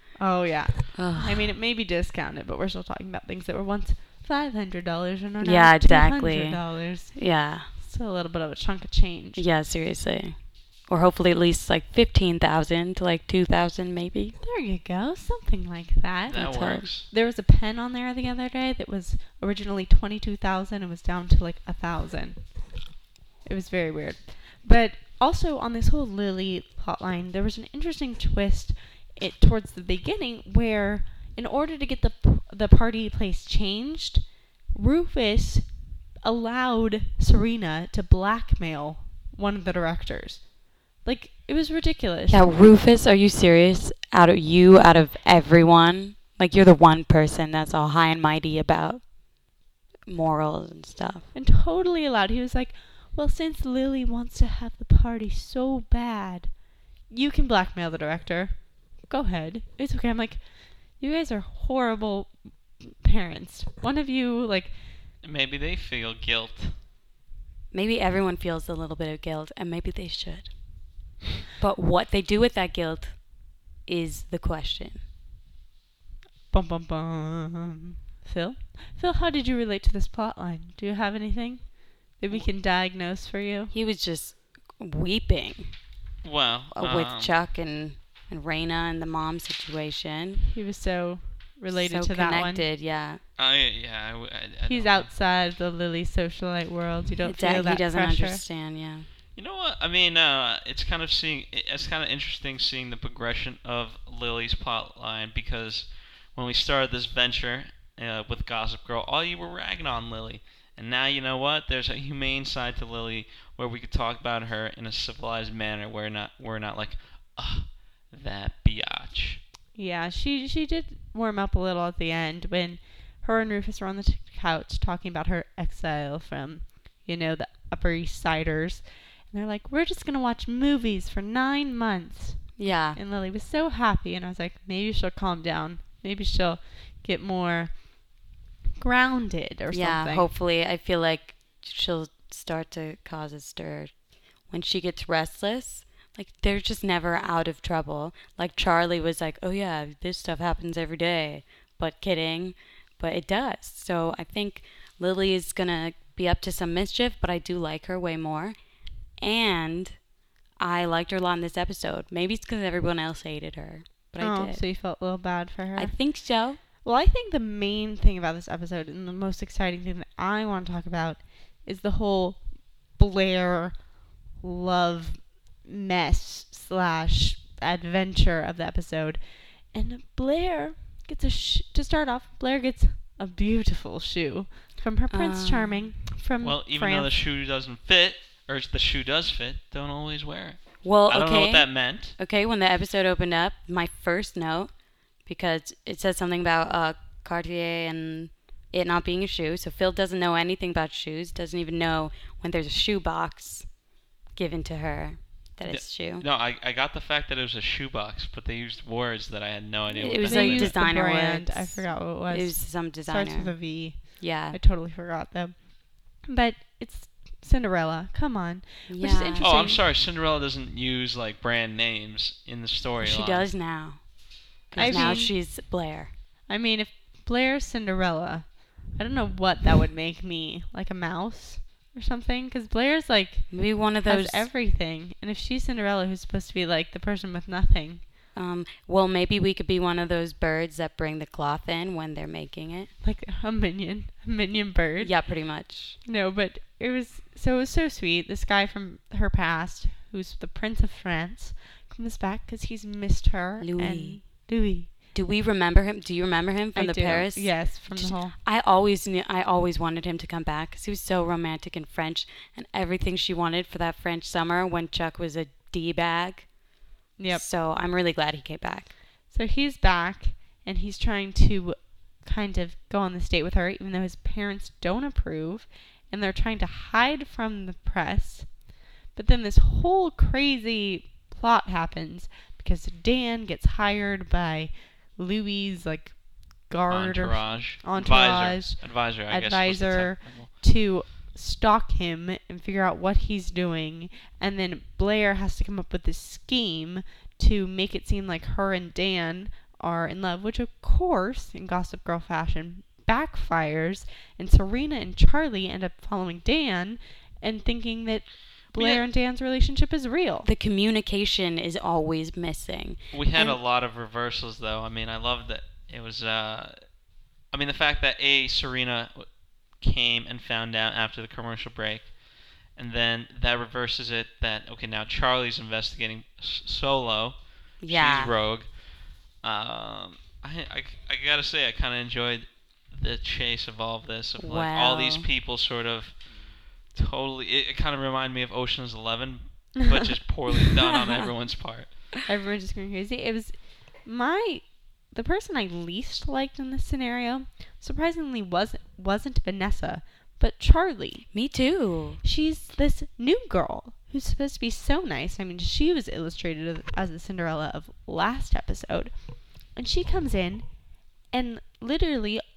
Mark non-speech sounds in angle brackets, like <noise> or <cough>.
Oh yeah. I mean, it may be discounted, but we're still talking about things that were once five hundred dollars and are now Yeah, yeah, exactly. exactly. dollars. Yeah. Still a little bit of a chunk of change. Yeah, seriously. Or hopefully at least like 15,000 to like 2,000 maybe. There you go, something like that. That That's hard. works. There was a pen on there the other day that was originally twenty two thousand and was down to like a thousand. It was very weird. But also on this whole Lily plotline, there was an interesting twist it towards the beginning where in order to get the p- the party place changed, Rufus allowed Serena to blackmail one of the directors. Like it was ridiculous. Yeah, Rufus, are you serious? Out of you, out of everyone? Like you're the one person that's all high and mighty about morals and stuff. and totally allowed. He was like, "Well, since Lily wants to have the party so bad, you can blackmail the director. Go ahead. It's okay." I'm like, "You guys are horrible parents. One of you like Maybe they feel guilt. Maybe everyone feels a little bit of guilt and maybe they should. But what they do with that guilt is the question. bum bum bum." Phil, Phil, how did you relate to this plot line? Do you have anything that we can diagnose for you? He was just weeping Well, uh, with um, Chuck and and Raina and the mom situation. He was so related so to that one. connected, yeah. I, Oh, yeah, I, w- I- I He's don't know. outside the Lily socialite world. You don't Exactly. feel that he doesn't pressure. understand, yeah. You know what? I mean, uh, it's kind of seeing it's kind of interesting seeing the progression of Lily's plotline because when we started this venture uh, with Gossip Girl, all you were ragging on Lily, and now you know what? There's a humane side to Lily where we could talk about her in a civilized manner. Where not we're not like, ah, that biatch. Yeah, she she did warm up a little at the end when her and Rufus were on the t- couch talking about her exile from, you know, the Upper East Siders. And they're like, we're just going to watch movies for nine months. Yeah. And Lily was so happy. And I was like, maybe she'll calm down. Maybe she'll get more grounded or yeah, something. hopefully I feel like she'll start to cause a stir when she gets restless. Like they're just never out of trouble. Like Charlie was like, "Oh yeah, this stuff happens every day." But kidding, but it does. So I think Lily is going to be up to some mischief, but I do like her way more. And I liked her a lot in this episode. Maybe it's because everyone else hated her, but I Oh, did. so you felt a little bad for her. I think so. Well, I think the main thing about this episode and the most exciting thing that I want to talk about is the whole Blair love mess slash adventure of the episode. And Blair gets a sh- to start off. Blair gets a beautiful shoe from her Prince Um, Charming from Well, even though the Mm, France. shoe doesn't fit, or the shoe does fit, don't always wear it. Well, I don't okay. know what that meant. Okay, when the episode opened up, my first note, because it says something about uh, Cartier and it not being a shoe. So Phil doesn't know anything about shoes, doesn't even know when there's a shoe box given to her that it's Yeah. shoe. No, I, I got the fact that it was a shoebox, but they used words that I had no idea. what It was that They like meant. used the designer brand. words. I forgot what it was. It was some Starts with a designer. V. Yeah. I totally forgot them. But it's Cinderella. Come on. Which is Yeah. interesting. Oh, I'm sorry. Cinderella doesn't use like brand names in the story. She does now. I Because now mean- she's Blair. I mean, if Blair's Cinderella, I don't know what that would make me like a mouse or something. Because Blair's like Maybe one of has those. everything, and if she's Cinderella, who's supposed to be like the person with nothing, um, well, maybe we could be one of those birds that bring the cloth in when they're making it. like a minion, a minion bird. Yeah, pretty much. No, but it was so it was so sweet. This guy from her past, who's the prince of France, comes back because he's missed her. Louis. And Louis. Do we remember him? Do you remember him from I the do. Paris? Yes, from the whole. I always knew I always wanted him to come back because he was so romantic and French and everything she wanted for that French summer when Chuck was a d bag. Yep. So I'm really glad he came back. So he's back and he's trying to kind of go on this date with her, even though his parents don't approve and they're trying to hide from the press. But then this whole crazy plot happens because Dan gets hired by Louis' like guard Entourage. or entourage Advisor. Advisor. I guess. was the advisor technical- to stalk him and figure out what he's doing and then Blair has to come up with this scheme to make it seem like her and Dan are in love which of course in gossip girl fashion backfires, and Serena and Charlie end up following Dan and thinking that Blair Yeah. and Dan's relationship is real. The communication is always missing. We had a And- lot of reversals, though. I mean, I loved that it was. Uh, I mean, the fact that a Serena w- came and found out after the commercial break, and then that reverses it. That okay, now Charlie's investigating s- solo. Yeah. She's rogue. Um, I, I, I gotta say, I kind of enjoyed the chase of all of this. Of like all these Wow. people sort of totally. It, it kind of reminded me of Ocean's Eleven, <laughs> but just poorly done on everyone's part. <laughs> Everyone's just going crazy. It was my the person I least liked in this scenario surprisingly wasn't wasn't Vanessa, but Charlie. Me too. She's this new girl who's supposed to be so nice. I mean, she was illustrated as- as the Cinderella of last episode. And she comes in and literally